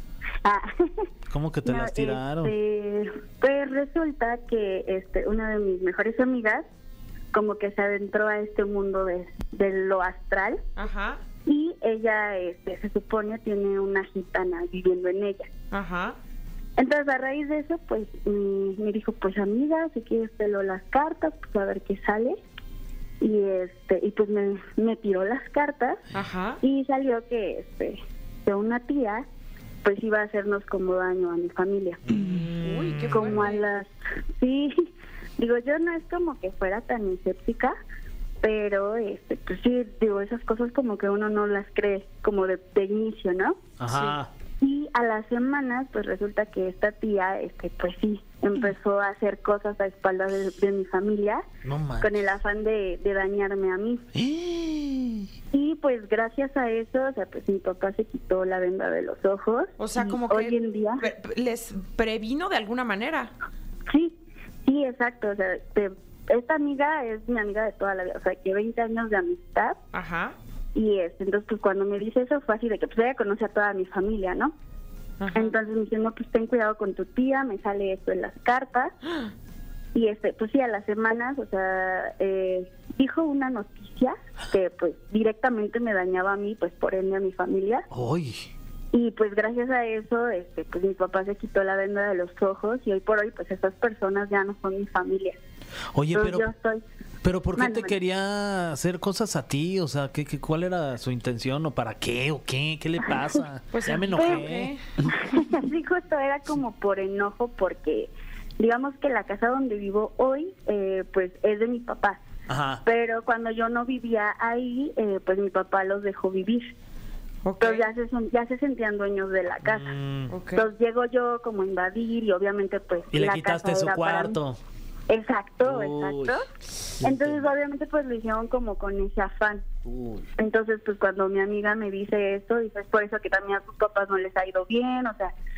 Ah, ¿Cómo que te no, las tiraron? este, pues resulta que este, una de mis mejores amigas como que se adentró a este mundo de, de lo astral Ajá, y ella este, se supone tiene una gitana viviendo en ella. ajá. Entonces a raíz de eso pues mm, me dijo pues amiga si quieres te leo las cartas pues a ver qué sale y este y pues me, me tiró las cartas Ajá. Y salió que este, que una tía pues iba a hacernos como daño a mi familia. Uy, qué Como a fuerte. las sí, digo yo no es como que fuera tan escéptica, pero este pues sí, digo esas cosas como que uno no las cree como de, de inicio, ¿no? Ajá. Y a las semanas pues resulta que esta tía este pues sí empezó a hacer cosas a espaldas de, de mi familia No manches. ¡Ah! con el afán de, de dañarme a mí. Y pues gracias a eso, o sea, pues mi papá se quitó la venda de los ojos. O sea, Y como que Hoy en día. pre- pre- les previno de alguna manera. Sí, sí, exacto. O sea, te- esta amiga es mi amiga de toda la vida. O sea, que 20 años de amistad. Ajá. Y este, entonces, pues cuando me dice eso fue así de que pues ella conoce a toda mi familia, ¿no? Ajá. Entonces me dice, no, pues ten cuidado con tu tía, me sale esto en las cartas. Y este, pues sí, a las semanas, o sea, eh, dijo una noticia que pues directamente me dañaba a mí, pues por ende a mi familia. ¡Ay! Y pues gracias a eso, este, pues mi papá se quitó la venda de los ojos y hoy por hoy, pues esas personas ya no son mi familia. Oye, Entonces, pero, Pues yo estoy... pero ¿por qué Mande, te mande. quería hacer cosas a ti? O sea, ¿qué, qué, cuál era su intención o para qué o qué? ¿Qué le pasa? Pues ya me sí, enojé. Sí, justo era como por enojo, porque digamos que la casa donde vivo hoy, eh, pues es de mi papá. Ajá. Pero cuando yo no vivía ahí, eh, pues mi papá los dejó vivir. ok, Entonces ya se, sen- ya se sentían dueños de la casa. Mm, ok. Entonces llego yo como a invadir y obviamente pues... y le la quitaste casa su era para mí. cuarto. Exacto, Uy, exacto. entiendo. Entonces obviamente pues lo hicieron como con ese afán. Uy. Entonces, pues cuando mi amiga me dice esto, dice, es por eso que también a sus papás no les ha ido bien, o sea,